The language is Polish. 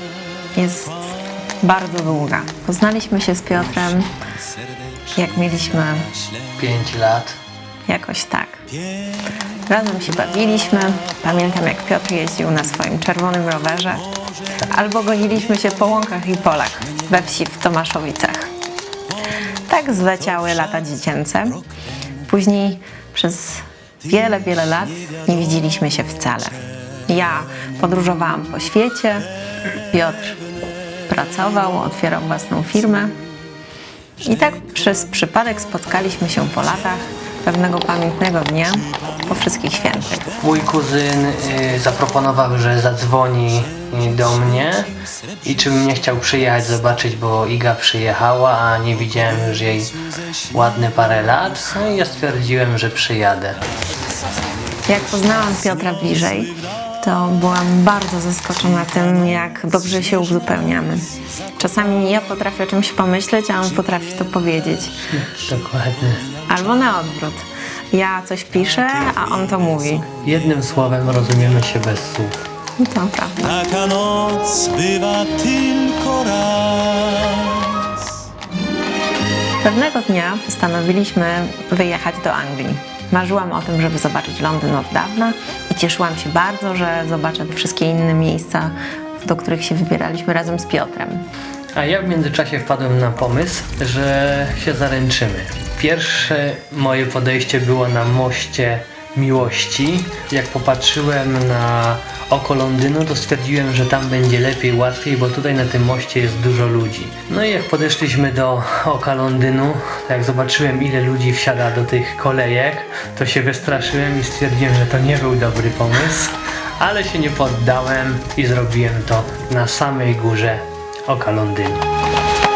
jest bardzo długa. Poznaliśmy się z Piotrem, jak mieliśmy Pięć lat. jakoś tak. Razem się bawiliśmy. Pamiętam, jak Piotr jeździł na swoim czerwonym rowerze. Albo goniliśmy się po łąkach i polach we wsi w Tomaszowicach. Tak zleciały lata dziecięce. Później przez wiele, wiele lat nie widzieliśmy się wcale. Ja podróżowałam po świecie, Piotr pracował, otwierał własną firmę. I tak przez przypadek spotkaliśmy się po latach pewnego pamiętnego dnia po wszystkich świętych. Mój kuzyn y, zaproponował, że zadzwoni y, do mnie i czy bym nie chciał przyjechać zobaczyć, bo Iga przyjechała, a nie widziałem już jej ładne parę lat. No i ja stwierdziłem, że przyjadę. Jak poznałam Piotra bliżej, to byłam bardzo zaskoczona tym, jak dobrze się uzupełniamy. Czasami ja potrafię o czymś pomyśleć, a on potrafi to powiedzieć. Dokładnie. Albo na odwrót. Ja coś piszę, a on to mówi. Jednym słowem rozumiemy się bez słów. I to prawda. Taka noc bywa tylko raz. Pewnego dnia postanowiliśmy wyjechać do Anglii. Marzyłam o tym, żeby zobaczyć Londyn od dawna i cieszyłam się bardzo, że zobaczę wszystkie inne miejsca, do których się wybieraliśmy razem z Piotrem. A ja w międzyczasie wpadłem na pomysł, że się zaręczymy. Pierwsze moje podejście było na moście miłości. Jak popatrzyłem na oko Londynu, to stwierdziłem, że tam będzie lepiej, łatwiej, bo tutaj na tym moście jest dużo ludzi. No i jak podeszliśmy do oka Londynu, jak zobaczyłem ile ludzi wsiada do tych kolejek, to się wystraszyłem i stwierdziłem, że to nie był dobry pomysł. Ale się nie poddałem i zrobiłem to na samej górze oka Londynu.